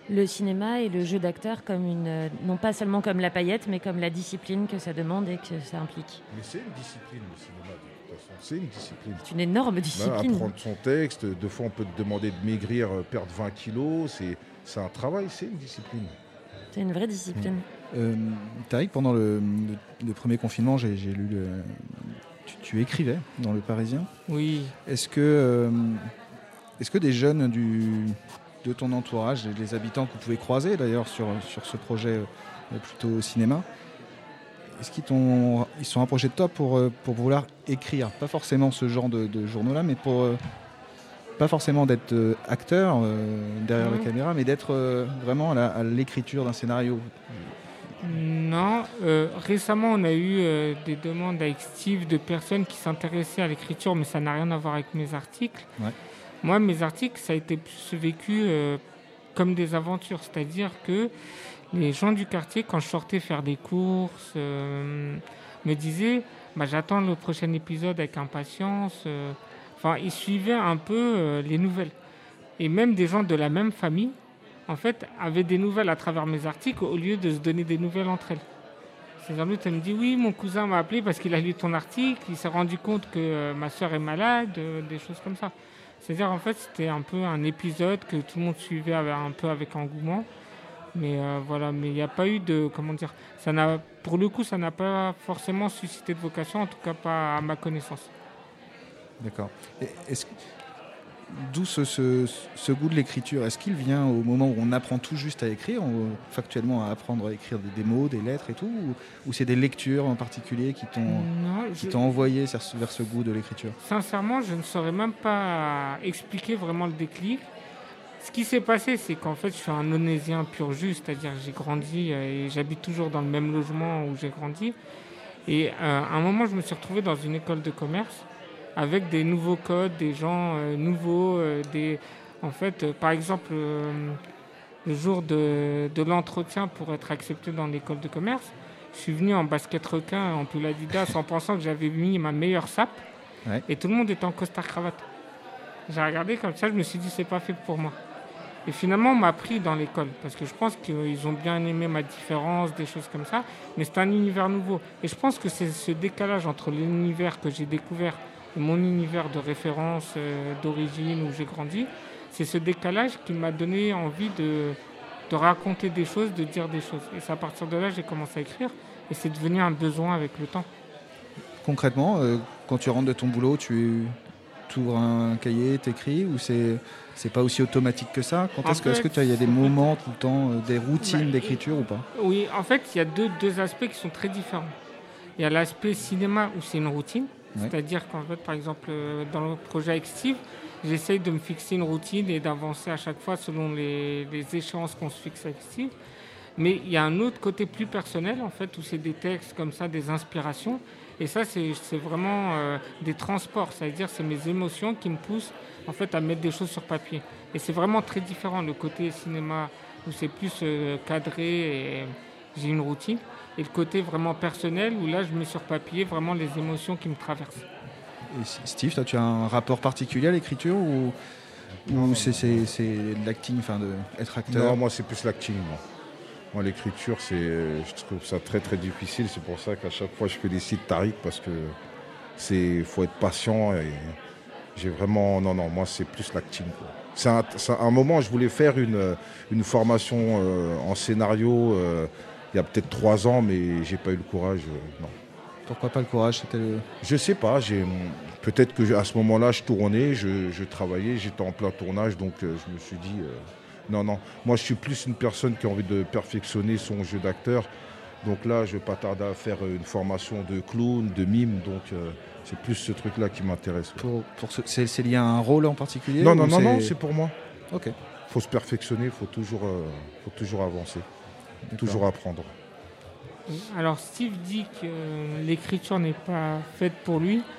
Le cinéma et le jeu d'acteur comme une, euh, non pas seulement comme la paillette, mais comme la discipline que ça demande et que ça implique. Mais c'est une discipline, le cinéma. C'est une discipline. C'est une énorme Bah, discipline. apprendre son texte, deux fois on peut te demander de maigrir, euh, perdre 20 kilos, c'est, c'est un travail, c'est une discipline. C'est une vraie discipline. Euh, Tariq, pendant le, le- le premier confinement, j'ai lu le. Tu, tu écrivais dans Le Parisien. Oui. Est-ce que, euh, est-ce que des jeunes du, de ton entourage, les habitants que vous pouvez croiser d'ailleurs sur, sur ce projet plutôt cinéma, est-ce qu'ils t'ont, ils sont approchés de toi pour, euh, pour vouloir écrire Pas forcément ce genre de, de journaux-là, mais pour. euh, pas forcément d'être euh, acteur euh, derrière la caméra, mais d'être euh, vraiment à l'écriture d'un scénario? Non, euh, récemment on a eu des demandes avec Steve de personnes qui s'intéressaient à l'écriture, mais ça n'a rien à voir avec mes articles. Ouais. Moi, mes articles, ça a été plus vécu comme des aventures, c'est-à-dire que les gens du quartier, quand je sortais faire des courses, euh, me disaient bah, J'attends le prochain épisode avec impatience. euh. Enfin, ils suivaient un peu euh, les nouvelles. Et même des gens de la même famille, en fait, avaient des nouvelles à travers mes articles au lieu de se donner des nouvelles entre elles. L'autre, elle me dit Oui, mon cousin m'a appelé parce qu'il a lu ton article, il s'est rendu compte que ma soeur est malade, des choses comme ça. C'est-à-dire, en fait, c'était un peu un épisode que tout le monde suivait un peu avec engouement. Mais euh, voilà, mais il n'y a pas eu de. Comment dire ça n'a, Pour le coup, ça n'a pas forcément suscité de vocation, en tout cas pas à ma connaissance. D'accord. Est-ce D'où ce, ce- ce goût de l'écriture? Est-ce qu'il vient au moment où on apprend tout juste à écrire, on- factuellement à apprendre à écrire des, des mots, des lettres et tout Ou, ou c'est des lectures en particulier qui t'ont Non, qui je- t'ont envoyé vers ce goût de l'écriture? Sincèrement, je ne saurais même pas expliquer vraiment le déclic. Ce qui s'est passé, c'est qu'en fait, je suis un onésien pur jus, c'est-à-dire j'ai grandi euh, et j'habite toujours dans le même logement où j'ai grandi. Et euh, à un moment, je me suis retrouvé dans une école de commerce avec des nouveaux codes, des gens euh, nouveaux, euh, des... En fait, par exemple, le jour de, de l'entretien pour être accepté dans l'école de commerce, je suis venu en basket requin, en pull Adidas, en pensant que j'avais mis ma meilleure sape. Ouais. Et tout le monde était en costard cravate. J'ai regardé comme ça, je me suis dit, c'est pas fait pour moi. Et finalement, on m'a pris dans l'école, parce que je pense qu'ils ont bien aimé ma différence, des choses comme ça, mais c'est un univers nouveau. Et je pense que c'est ce décalage entre l'univers que j'ai découvert et mon univers de référence, euh, d'origine, où j'ai grandi, c'est ce décalage qui m'a donné envie de, raconter des choses, de dire des choses. Et c'est à partir de là que j'ai commencé à écrire, et c'est devenu un besoin avec le temps. Concrètement, euh, quand tu rentres de ton boulot, tu ouvres un cahier, t'écris ou c'est c'est pas aussi automatique que ça? Quand est-ce que est-ce que tu as- y a des moments tout le temps, euh, des routines Bah, d'écriture ou pas? Oui, en fait, il y a deux, deux aspects qui sont très différents. Il y a l'aspect cinéma où c'est une routine, Ouais. c'est-à-dire qu'en fait, par exemple, euh, dans le projet avec Steve, j'essaye de me fixer une routine et d'avancer à chaque fois selon les, les échéances qu'on se fixe avec Steve. Mais il y a un autre côté plus personnel, en fait, où c'est des textes comme ça, des inspirations. Et ça, c'est vraiment euh, des transports, c'est-à-dire c'est mes émotions qui me poussent en fait à mettre des choses sur papier. Et c'est vraiment très différent le côté cinéma où c'est plus euh, cadré et j'ai une routine, et le côté vraiment personnel où là je mets sur papier vraiment les émotions qui me traversent. Et Steve, toi, tu as un rapport particulier à l'écriture ou, ou c'est de l'acting, enfin de être acteur? Non, moi c'est plus l'acting. Moi, Moi, l'écriture, c'est, je trouve ça très très difficile. C'est pour ça qu'à chaque fois je félicite Tariq parce que c'est, faut être patient et j'ai vraiment, non non, moi c'est plus l'acting. quoi. C'est un, un moment, je voulais faire une, une formation euh, en scénario euh, il y a peut-être trois ans, mais j'ai pas eu le courage. euh, non. Pourquoi pas le courage? C'était le... Je sais pas, j'ai peut-être que à ce moment-là je tournais, je, je travaillais, j'étais en plein tournage, donc je me suis dit non non. Moi je suis plus une personne qui a envie de perfectionner son jeu d'acteur. Donc là, je vais pas tarder à faire euh, une formation de clown, de mime, donc euh, c'est plus ce truc-là qui m'intéresse. ouais. Pour, pour ce- c'est c'est lié à un rôle en particulier Non non non non, c'est pour moi. Ok. Faut se perfectionner, faut toujours, euh, faut toujours avancer, toujours apprendre. Alors Steve dit que l'écriture n'est pas faite pour lui,